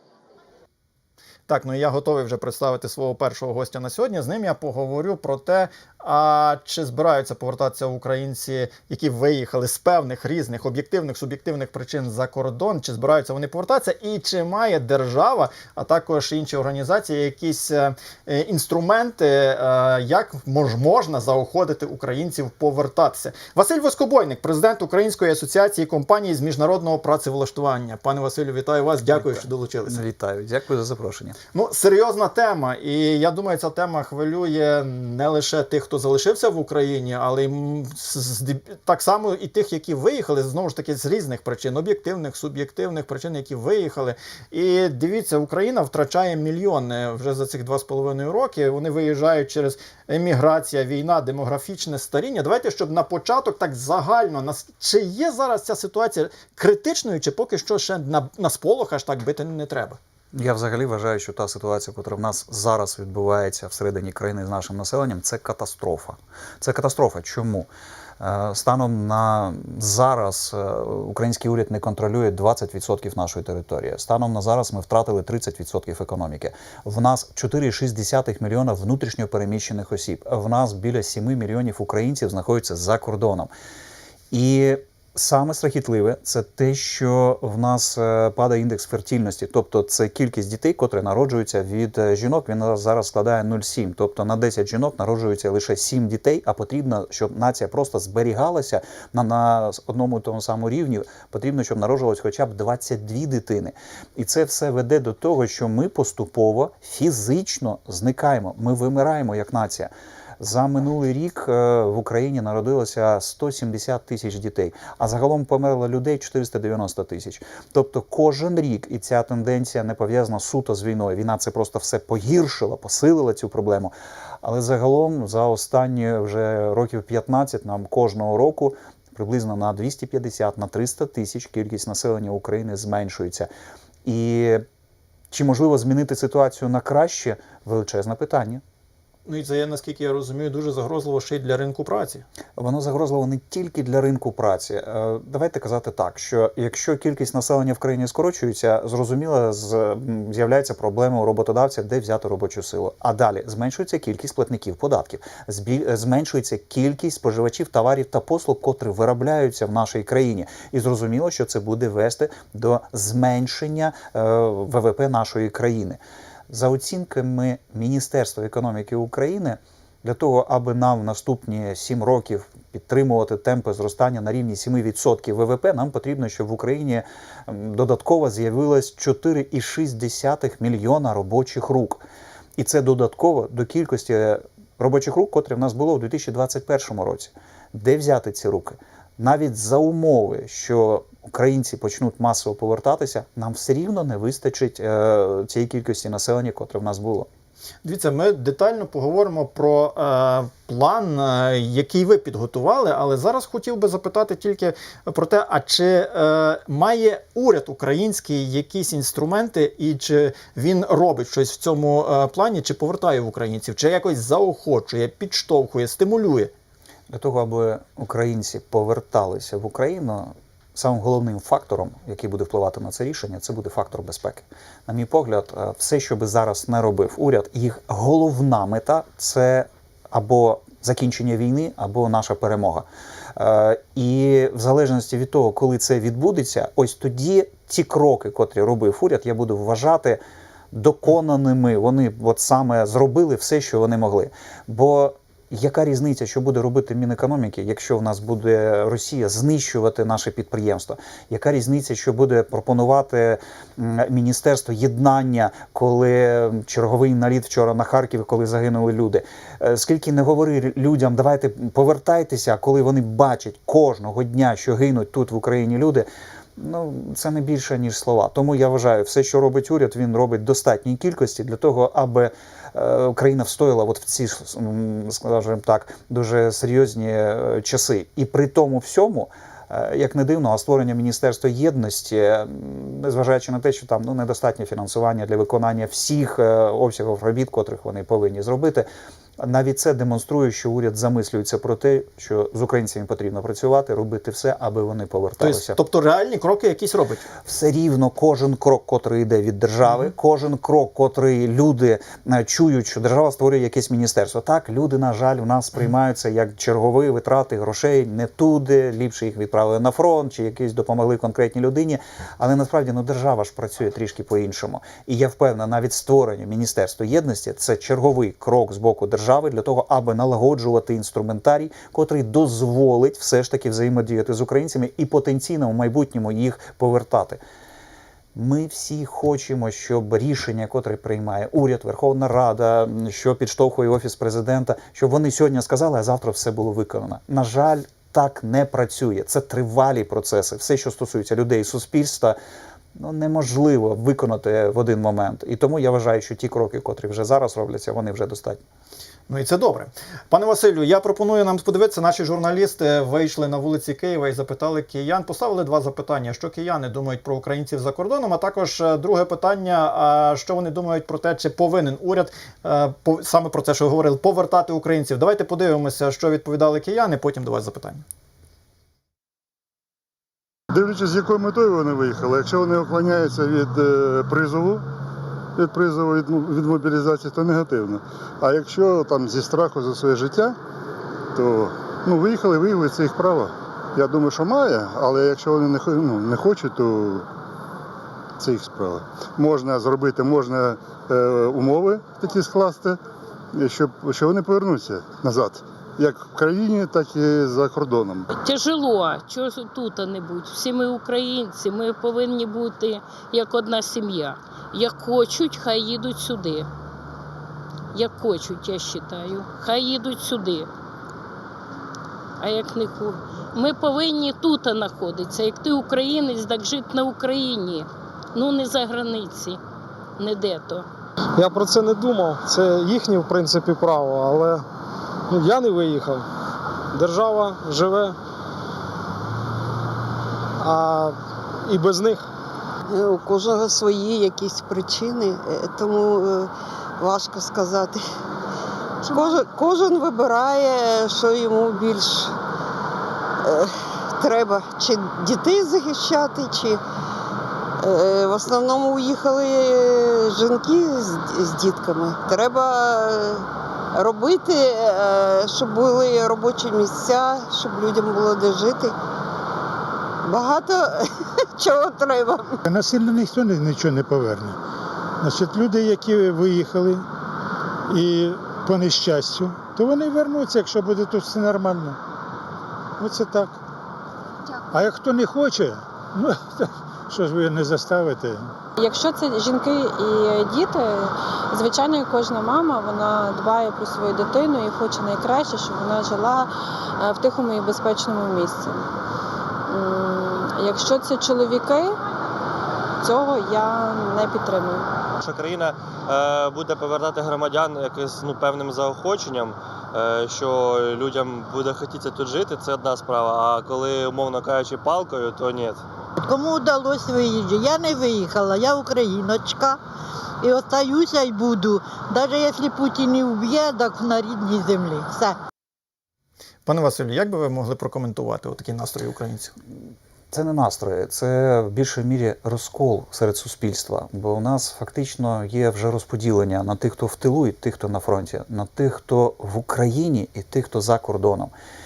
Так, ну і я готовий вже представити свого першого гостя на сьогодні. З ним я поговорю про те, а чи збираються повертатися українці, які виїхали з певних різних об'єктивних суб'єктивних причин за кордон, чи збираються вони повертатися, і чи має держава, а також інші організації, якісь е, інструменти, е, як мож, можна заохотити українців повертатися. Василь Воскобойник, президент Української асоціації компаній з міжнародного працевлаштування. Пане Василю, вітаю вас. Дякую, що долучилися. Вітаю, дякую за запрошення. Ну, серйозна тема, і я думаю, ця тема хвилює не лише тих, хто залишився в Україні, але так само і тих, які виїхали знову ж таки з різних причин, об'єктивних, суб'єктивних причин, які виїхали. І дивіться, Україна втрачає мільйони вже за цих два з половиною роки. Вони виїжджають через еміграція, війна, демографічне старіння. Давайте, щоб на початок так загально нас чи є зараз ця ситуація критичною, чи поки що ще на, на сполох аж так бити не треба. Я взагалі вважаю, що та ситуація, яка в нас зараз відбувається всередині країни з нашим населенням, це катастрофа. Це катастрофа. Чому? Е, Станом на зараз е, український уряд не контролює 20% нашої території. Станом на зараз ми втратили 30% економіки. В нас 4,6 мільйона внутрішньо переміщених осіб. В нас біля 7 мільйонів українців знаходяться за кордоном. І саме страхітливе це те, що в нас е, падає індекс фертильності, тобто це кількість дітей, котрі народжуються від е, жінок. Він зараз складає 0,7. Тобто на 10 жінок народжується лише 7 дітей. А потрібно, щоб нація просто зберігалася на, на одному тому самому рівні. Потрібно, щоб народжувалось хоча б 22 дитини. І це все веде до того, що ми поступово фізично зникаємо. Ми вимираємо як нація. За минулий рік е, в Україні народилося 170 тисяч дітей, а загалом померло людей 490 тисяч. Тобто кожен рік, і ця тенденція не пов'язана суто з війною. Війна це просто все погіршила, посилила цю проблему. Але загалом за останні вже років 15 нам кожного року приблизно на 250 на 300 тисяч кількість населення України зменшується. І чи можливо змінити ситуацію на краще величезне питання. Ну і це є, наскільки я розумію, дуже загрозливо ще й для ринку праці. Воно загрозливо не тільки для ринку праці. Е, Давайте казати так, що якщо кількість населення в країні скорочується, зрозуміло, з'являється проблема у роботодавця, де взяти робочу силу. А далі зменшується кількість платників податків, е, зменшується кількість споживачів товарів та послуг, котрі виробляються в нашій країні. І зрозуміло, що це буде вести до зменшення е, ВВП нашої країни. За оцінками Міністерства економіки України, для того, аби нам в наступні 7 років підтримувати темпи зростання на рівні 7% ВВП, нам потрібно, щоб в Україні додатково з'явилось 4,6 мільйона робочих рук. І це додатково до кількості робочих рук, котрі в нас було у 2021 році. Де взяти ці руки? Навіть за умови, що українці почнуть масово повертатися, нам все рівно не вистачить е, цієї кількості населення, котре в нас було. Дивіться, ми детально поговоримо про е, план, е, який ви підготували, але зараз хотів би запитати тільки про те, а чи е, має уряд український якісь інструменти, і чи він робить щось в цьому е, плані, чи повертає в українців, чи якось заохочує, підштовхує, стимулює. Для того, аби українці поверталися в Україну, самим головним фактором, який буде впливати на це рішення, це буде фактор безпеки. На мій погляд, е, все, що би зараз не робив уряд, їх головна мета це або закінчення війни, або наша перемога. Е, І в залежності від того, коли це відбудеться, ось тоді ті кроки, котрі робив уряд, я буду вважати доконаними. Вони от саме зробили все, що вони могли. Бо яка різниця, що буде робити Мінекономіки, якщо в нас буде Росія знищувати наше підприємство? Яка різниця, що буде пропонувати Міністерство єднання, коли черговий наліт вчора на Харків, коли загинули люди? Е, Скільки не говори людям, давайте повертайтеся, коли вони бачать кожного дня, що гинуть тут в Україні люди. Ну, це не більше ніж слова. Тому я вважаю, все, що робить уряд, він робить достатній кількості для того, аби е, Україна встояла от в ці, скажімо так, дуже серйозні е, часи. І при тому всьому. е, Як не дивно, а створення Міністерства єдності, незважаючи на те, що там ну недостатнє фінансування для виконання всіх обсягів робіт, котрих вони повинні зробити, Навіть це демонструє, що уряд замислюється про те, що з українцями потрібно працювати, робити все, аби вони поверталися. Тобто, тобто реальні кроки якісь робить. все рівно кожен крок, котрий йде від держави, кожен крок, котрий люди е, чують, що держава створює якесь міністерство. Так, люди, на жаль, в нас сприймаються як чергові витрати грошей не туди, ліпше їх відправили на фронт чи якісь допомогли конкретній людині. Але насправді ну держава ж працює трішки по-іншому. І я впевнена, навіть створення міністерства єдності це черговий крок з боку держави для того, аби налагоджувати інструментарій, котрий дозволить все ж таки взаємодіяти з українцями і потенційно в майбутньому їх повертати. Ми всі хочемо, щоб рішення, котре приймає уряд, Верховна Рада, що підштовхує офіс президента, щоб вони сьогодні сказали, а завтра все було виконано. На жаль, так не працює. Це тривалі процеси. Все, що стосується людей, суспільства, ну неможливо виконати в один момент. І тому я вважаю, що ті кроки, котрі вже зараз робляться, вони вже достатні. Ну і це добре. Пане Василю, я пропоную нам подивитися. Наші журналісти вийшли на вулиці Києва і запитали киян. Поставили два запитання: що кияни думають про українців за кордоном. А також е, друге питання: що вони думають про те, чи повинен уряд е, саме про це, що говорили, повертати українців. Давайте подивимося, що відповідали кияни. Потім до вас запитання. Дивлячись, з якою метою вони виїхали. Якщо вони уклоняються від е, призову, від призову від, від мобілізації, то негативно. А якщо там зі страху за своє життя, то ну, виїхали, виїхали, це їх право. Я думаю, що має, але якщо вони не, ну, не хочуть, то це їх справа. Можна зробити, можна е, умови такі скласти, щоб, щоб вони повернуться назад. Як в країні, так і за кордоном. Тяжело, чого тут не будь. Всі ми українці, ми повинні бути як одна сім'я. Як хочуть, хай їдуть сюди. Як хочуть, я вважаю. Хай їдуть сюди. А як не хочуть. Ми повинні тут знаходитися. Як ти українець, так жити на Україні. Ну не за границі, не де то. Я про це не думав. Це їхнє, в принципі, право, але ну, я не виїхав. Держава живе. А і без них. Е, У кожного свої якісь причини, е, тому е, важко сказати. Кожен, кожен вибирає, що йому більш треба, чи дітей захищати, чи в основному уїхали жінки з, з дітками. Треба робити, щоб були робочі місця, щоб людям було де жити. Багато чого треба. Насильно ніхто нічого не поверне. Значить, люди, які виїхали і по нещастю, то вони вернуться, якщо буде тут все нормально. Оце так. А як хто не хоче, ну що ж ви не заставите? Якщо це жінки і діти, звичайно, кожна мама вона дбає про свою дитину і хоче найкраще, щоб вона жила е, в тихому і безпечному місці. Якщо це чоловіки, цього я не підтримую. Що країна е, буде повертати громадян якось ну, певним заохоченням, е, що людям буде хотіти тут жити, це одна справа. А коли, умовно кажучи, палкою, то ні. Кому вдалося виїжджати? Я не виїхала, я україночка. І остаюся і буду. Навіть якщо Путін не вб'є, так на рідній землі. Все. Пане Василю, як би ви могли прокоментувати такі настрої українців? Це не настрої, це в більшій мірі розкол серед суспільства. Бо у нас фактично є вже розподілення на тих, хто в тилу, і тих, хто на фронті, на тих, хто в Україні, і тих, хто за кордоном.